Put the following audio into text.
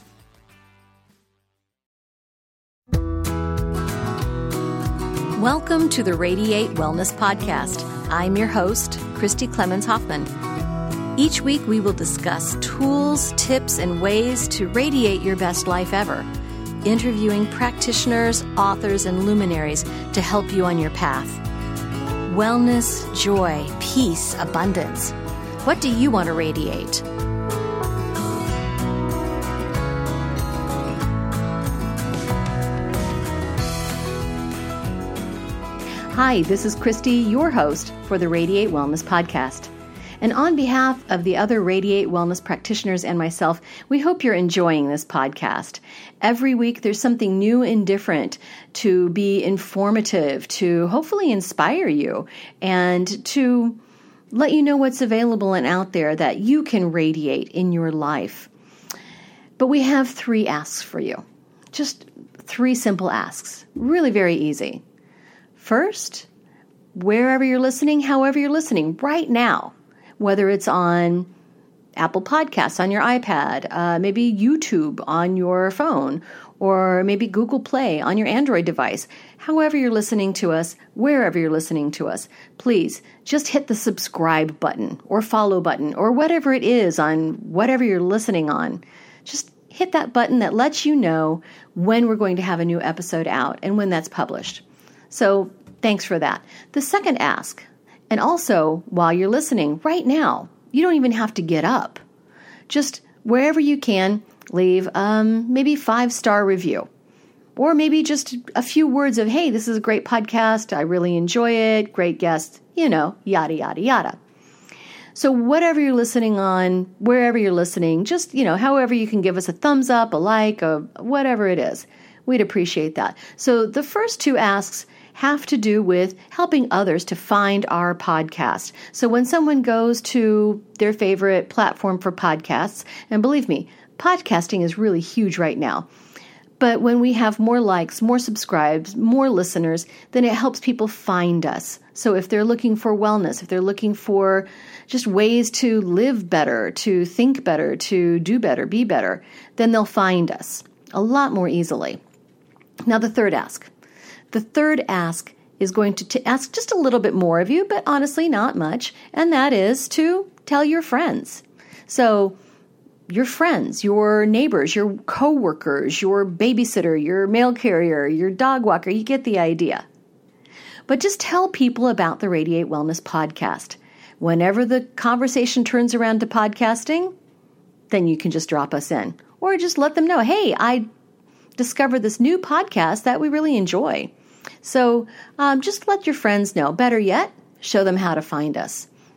Welcome to the Radiate Wellness Podcast. I'm your host, Christy Clemens Hoffman. Each week, we will discuss tools, tips, and ways to radiate your best life ever, interviewing practitioners, authors, and luminaries to help you on your path. Wellness, joy, peace, abundance. What do you want to radiate? Hi, this is Christy, your host for the Radiate Wellness Podcast. And on behalf of the other Radiate Wellness practitioners and myself, we hope you're enjoying this podcast. Every week, there's something new and different to be informative, to hopefully inspire you, and to let you know what's available and out there that you can radiate in your life. But we have three asks for you just three simple asks, really very easy. First, wherever you're listening, however you're listening, right now, whether it's on Apple Podcasts on your iPad, uh, maybe YouTube on your phone, or maybe Google Play on your Android device. However, you're listening to us, wherever you're listening to us, please just hit the subscribe button or follow button or whatever it is on whatever you're listening on. Just hit that button that lets you know when we're going to have a new episode out and when that's published. So thanks for that. The second ask, and also while you're listening right now, you don't even have to get up. Just wherever you can, leave um, maybe five star review. Or maybe just a few words of, hey, this is a great podcast. I really enjoy it. Great guest, you know, yada, yada, yada. So, whatever you're listening on, wherever you're listening, just, you know, however you can give us a thumbs up, a like, a whatever it is, we'd appreciate that. So, the first two asks have to do with helping others to find our podcast. So when someone goes to their favorite platform for podcasts, and believe me, podcasting is really huge right now. But when we have more likes, more subscribes, more listeners, then it helps people find us. So if they're looking for wellness, if they're looking for just ways to live better, to think better, to do better, be better, then they'll find us a lot more easily. Now, the third ask the third ask is going to t- ask just a little bit more of you, but honestly, not much, and that is to tell your friends. So, your friends, your neighbors, your coworkers, your babysitter, your mail carrier, your dog walker, you get the idea. But just tell people about the Radiate Wellness podcast. Whenever the conversation turns around to podcasting, then you can just drop us in or just let them know, "Hey, I discovered this new podcast that we really enjoy." So um, just let your friends know. Better yet, show them how to find us.